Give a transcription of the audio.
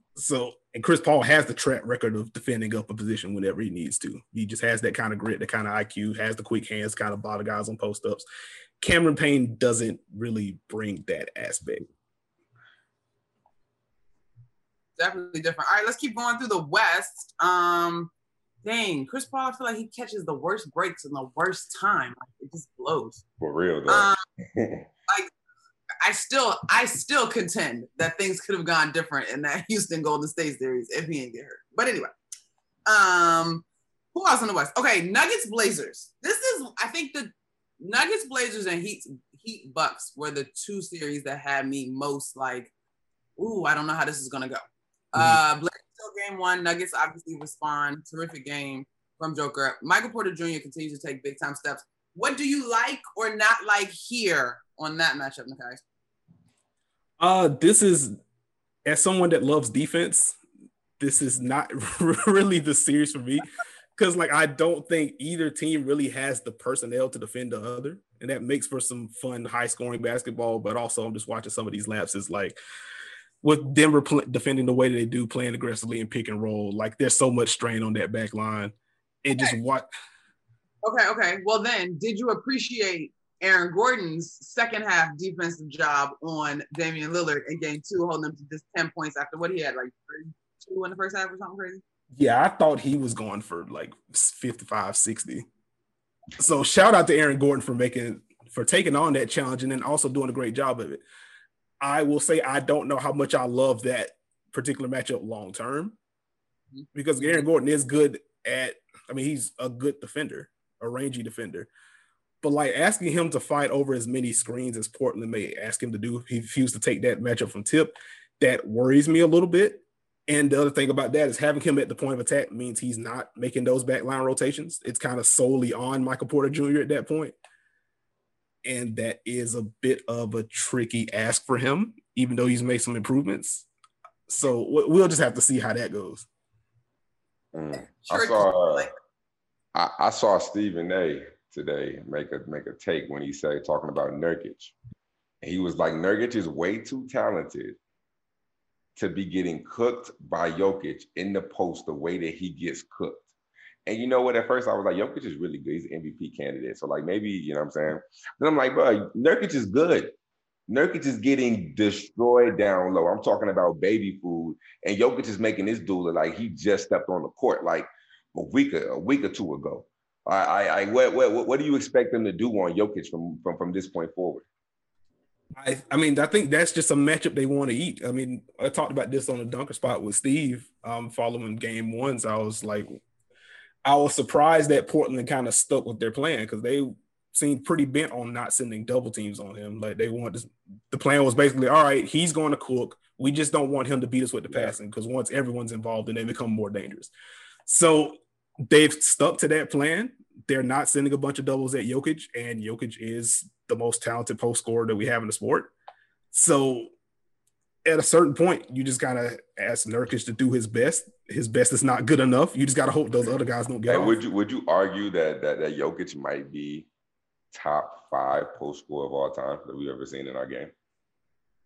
So and Chris Paul has the track record of defending up a position whenever he needs to. He just has that kind of grit, that kind of IQ, has the quick hands, kind of bother guys on post ups. Cameron Payne doesn't really bring that aspect. Definitely different. All right, let's keep going through the West. Um, dang, Chris Paul, I feel like he catches the worst breaks in the worst time. Like, it just blows. For real though. Um, like I still I still contend that things could have gone different in that Houston Golden State series if he didn't get hurt. But anyway. Um who else in the West? Okay, Nuggets Blazers. This is I think the Nuggets Blazers and Heat Heat Bucks were the two series that had me most like, ooh, I don't know how this is gonna go. Mm-hmm. Uh Blazers game one. Nuggets obviously respond. Terrific game from Joker. Michael Porter Jr. continues to take big time steps. What do you like or not like here on that matchup, Nekias? Uh, this is as someone that loves defense, this is not really the series for me. Cause like I don't think either team really has the personnel to defend the other. And that makes for some fun, high scoring basketball. But also I'm just watching some of these lapses like with Denver pl- defending the way they do, playing aggressively and pick and roll, like there's so much strain on that back line. And okay. just what. Okay, okay. Well, then, did you appreciate Aaron Gordon's second half defensive job on Damian Lillard in game two, holding him to just 10 points after what he had, like two in the first half or something crazy? Yeah, I thought he was going for like 55, 60. So shout out to Aaron Gordon for making for taking on that challenge and then also doing a great job of it. I will say I don't know how much I love that particular matchup long term mm-hmm. because Aaron Gordon is good at, I mean, he's a good defender, a rangy defender. But like asking him to fight over as many screens as Portland may ask him to do, if he refused to take that matchup from Tip, that worries me a little bit. And the other thing about that is having him at the point of attack means he's not making those backline rotations. It's kind of solely on Michael Porter Jr. at that point and that is a bit of a tricky ask for him, even though he's made some improvements. So we'll just have to see how that goes. Mm. I saw I, I, saw Stephen A. today make a make a take when he said talking about Nurkic. And he was like, Nurkic is way too talented to be getting cooked by Jokic in the post the way that he gets cooked. And you know what? At first, I was like, Jokic is really good. He's an MVP candidate. So, like, maybe, you know what I'm saying? Then I'm like, bro, Nurkic is good. Nurkic is getting destroyed down low. I'm talking about baby food. And Jokic is making this duel like he just stepped on the court like a week, a week or two ago. I, I, I what, what, what do you expect them to do on Jokic from, from, from this point forward? I, I mean, I think that's just a matchup they want to eat. I mean, I talked about this on the dunker spot with Steve um, following game ones. I was like, I was surprised that Portland kind of stuck with their plan because they seemed pretty bent on not sending double teams on him. Like they wanted the plan was basically, all right, he's going to cook. We just don't want him to beat us with the passing because once everyone's involved, then they become more dangerous. So they've stuck to that plan. They're not sending a bunch of doubles at Jokic, and Jokic is the most talented post scorer that we have in the sport. So at a certain point, you just gotta ask Nurkic to do his best. His best is not good enough. You just gotta hope those other guys don't get. Hey, would you would you argue that that that Jokic might be top five post score of all time that we've ever seen in our game?